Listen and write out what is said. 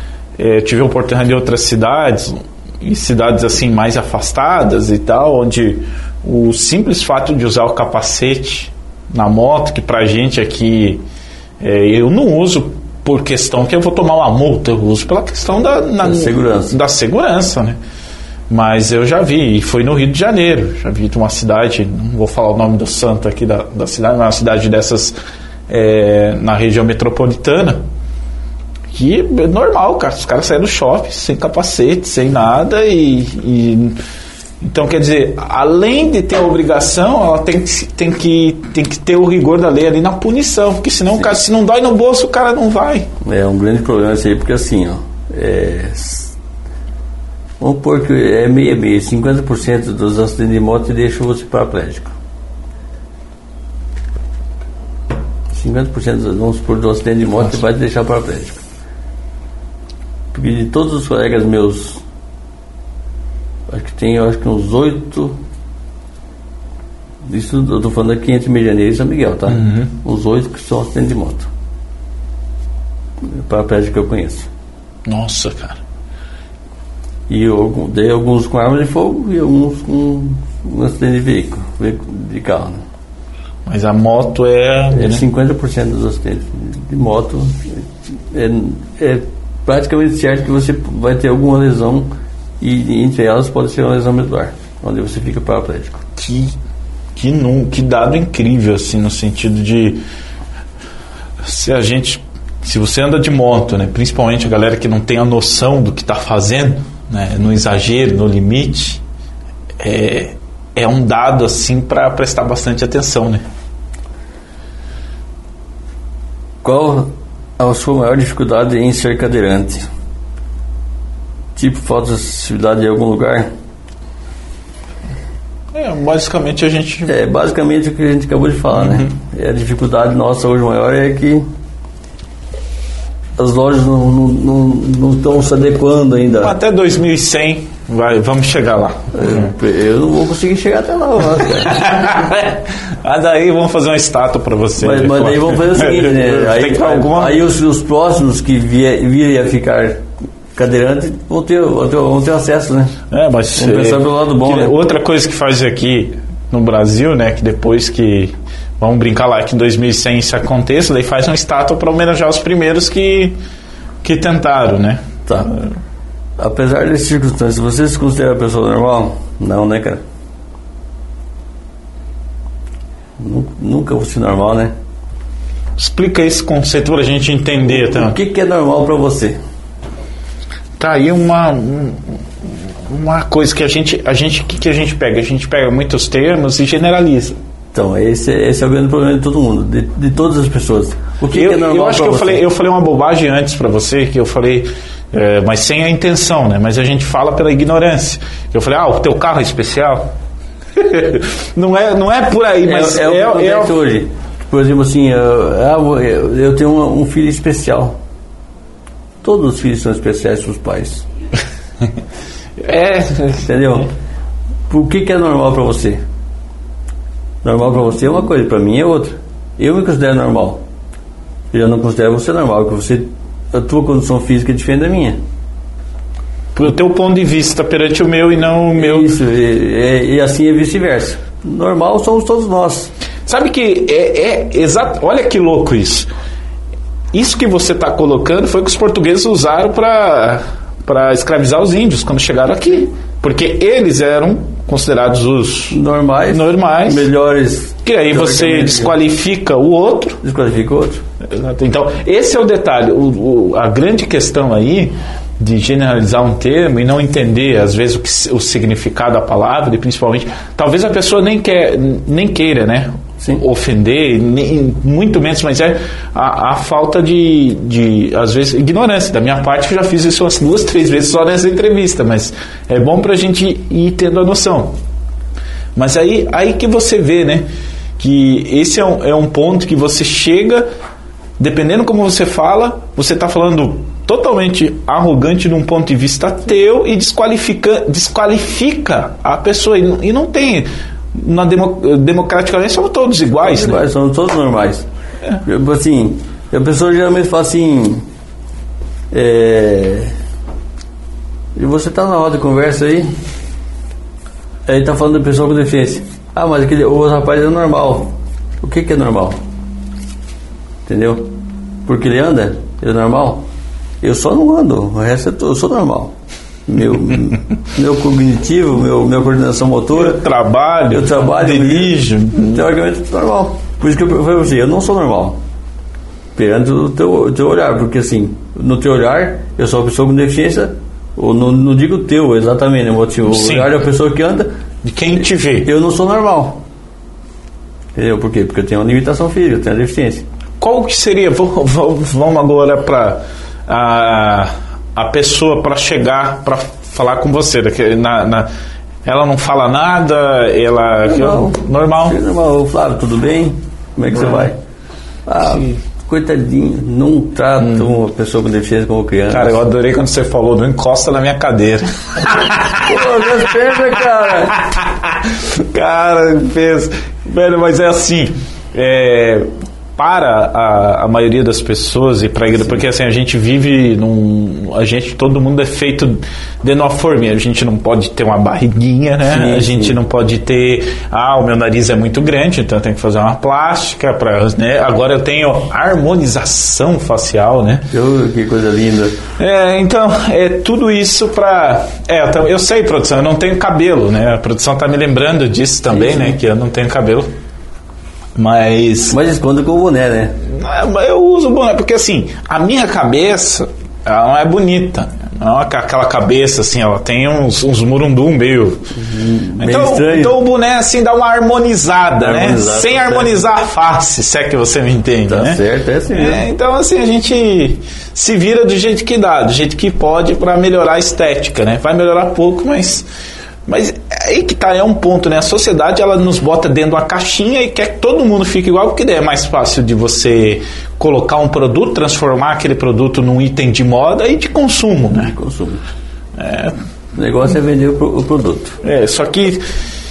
eh, tive a oportunidade em outras cidades, em cidades assim mais afastadas e tal, onde o simples fato de usar o capacete na moto, que pra gente aqui eh, eu não uso por questão que eu vou tomar uma multa, eu uso pela questão da, na- Da segurança. da segurança, né? Mas eu já vi, e foi no Rio de Janeiro. Já vi de uma cidade, não vou falar o nome do santo aqui da, da cidade, mas uma cidade dessas é, na região metropolitana. Que é normal, cara. Os caras saem do shopping sem capacete, sem nada e. e- então, quer dizer, além de ter a obrigação, ela tem tem, que, tem que ter o rigor da lei ali na punição, porque senão, o cara, se não dói no bolso, o cara não vai. É um grande problema isso aí, porque assim, ó. é, vamos pôr que é meia meia, 50% dos acidentes de moto deixam você paraplégico. 50% dos- vamos supor do acidente de moto vai te deixar paraplégico. Porque de todos os colegas meus, acho que tem acho que uns oito. Isso eu tô falando aqui entre Medianeira e São Miguel, tá? Uns oito que são acidentes de moto paraplégico que eu conheço. Nossa, cara. E eu dei alguns com arma de fogo e alguns com um acidente de veículo, veículo de carro. Né? Mas a moto é. É né? 50% dos acidentes de moto é, é praticamente certo que você vai ter alguma lesão e entre elas pode ser uma lesão medular, onde você fica paraplégico. que, que, que dado incrível, assim, no sentido de. Se a gente. Se você anda de moto, né, principalmente a galera que não tem a noção do que está fazendo, né, no exagero, no limite, é, é um dado assim para prestar bastante atenção, né? Qual a sua maior dificuldade em ser cadeirante? Tipo, falta de acessibilidade em algum lugar? É, basicamente a gente. É basicamente o que a gente acabou de falar, né? E a dificuldade nossa hoje maior é que as lojas não, não, não, não estão se adequando ainda. Até 2100, vai, vamos chegar lá. Eu, eu não vou conseguir chegar até lá, ah, daí vamos fazer uma estátua para você. Mas, mas daí vamos fazer o seguinte, né? Aí, alguma... aí os, os próximos que vier- virem a ficar cadeirantes vão ter, vão ter, vão acesso, né? É, mas Vamos pensar pelo lado bom, né? Outra coisa que faz aqui no Brasil, né, que depois que vamos brincar lá que em 2100 isso aconteça, daí faz uma estátua para homenagear os primeiros que que tentaram, né? Tá. Apesar das circunstâncias, você se considera pessoa normal? Não, né, cara? Nu- Nunca vou ser normal, né? Explica esse conceito para a gente entender, O tá? que, que é normal pra você? Tá aí uma um- uma coisa que a gente a gente que, que a gente pega, a gente pega muitos termos e generaliza. Então, esse, esse é o grande problema de todo mundo, de, de todas as pessoas. O que, eu, que é normal eu acho que eu falei, eu falei uma bobagem antes para você, que eu falei, é, mas sem a intenção, né? Mas a gente fala pela ignorância. Eu falei, ah, o teu carro é especial. não, é, não é por aí, mas é, é, é, o que é, acontece hoje. Por exemplo, assim, eu, eu, eu tenho um, um filho especial. Todos os filhos são especiais para os pais. é, Entendeu? O que, que é normal para você? Normal para você é uma coisa, para mim é outra. Eu me considero normal. Eu já não considero você normal, porque você, a tua condição física é diferente da minha. pro teu ponto de vista perante o meu e não o meu. Isso, e, e- e assim é vice-versa. Normal somos todos nós. Sabe que é, é exato. Olha que louco isso. Isso que você está colocando foi o que os portugueses usaram para escravizar os índios quando chegaram aqui, porque eles eram considerados os Normais. Normais. Melhores. que aí você desqualifica o outro. Desqualifica o outro. Exato. Então esse é o detalhe. O, o- a grande questão aí de generalizar um termo e não entender às vezes o, que, o significado da palavra e principalmente talvez a pessoa nem quer nem queira, né? Sim. ofender, nem, muito menos, mas é a, a falta de, de, às vezes, ignorância. Da minha parte, eu já fiz isso umas duas, três vezes só nessa entrevista, mas é bom para a gente ir tendo a noção. Mas aí, aí que você vê, né? Que esse é um, é um ponto que você chega, dependendo como você fala, você está falando totalmente arrogante de um ponto de vista teu e desqualifica, desqualifica a pessoa. E, e não tem. Na demo, democraticamente somos todos iguais, né? Iguais, somos todos normais. Tipo Assim, a pessoa geralmente fala assim. É, e você tá na roda de conversa aí. Aí tá falando da pessoa com deficiência. Ah, mas aquele, o rapaz é normal. O que, que é normal? Entendeu? Porque ele anda, ele é normal. Eu só não ando, o resto eu, tô- eu sou normal. Meu, meu cognitivo, meu, minha coordenação motora. Eu trabalho, Eu trabalho, dirijo. Teoricamente normal. Por isso que eu falei você, eu não sou normal. Perante o teu, teu olhar, porque assim, no teu olhar, eu sou uma pessoa com deficiência, ou não, não digo teu exatamente, né? O motivo- o Sim. olhar da pessoa que anda, De quem te vê. eu não sou normal. Entendeu? Por quê? Porque eu tenho uma limitação física, eu tenho uma deficiência. Qual que seria? Vamos agora para a, a pessoa para chegar para falar com você. Na, na- ela não fala nada, ela Normal. normal. Normal. Flávio, tudo bem? Como é que você vai? Ah, coitadinho, não trata uma pessoa com deficiência como criança. Cara, eu adorei quando você falou, não encosta na minha cadeira. Pô, minhas pernas, cara. Cara, fez. Velho, mas é assim. é, para a, a maioria das pessoas e para igreja, porque assim a gente vive num, a gente todo mundo é feito de uma forma, a gente não pode ter uma barriguinha, né? Sim, a gente sim. não pode ter, ah, o meu nariz é muito grande, então eu tenho que fazer uma plástica para, né? Agora eu tenho harmonização facial, né? Que coisa linda. É, então, é tudo isso pra. É, eu, tam- eu sei, produção, eu não tenho cabelo, né? A produção tá me lembrando disso também, Sim, né? sim. Que eu não tenho cabelo. Mas. Mas esconda com o boné, né? Ah, Eu uso boné, porque assim, a minha cabeça, ela não é bonita. Não é aquela cabeça assim, ela tem uns, uns murundum meio. Então, estranho. então o boné assim dá uma harmonizada, né? Harmonizar, Sem tá harmonizar a face, se é que você me entende, Tá né? certo, é assim É, então assim, a gente se vira do jeito que dá, do jeito que pode para melhorar a estética, né? Vai melhorar pouco, mas mas aí que tá, é um ponto, né? A sociedade ela nos bota dentro de uma caixinha e quer que todo mundo fique igual, porque daí é mais fácil de você colocar um produto, transformar aquele produto num item de moda e de consumo, né? Consumo. O negócio é vender o, pro- o produto. É, só que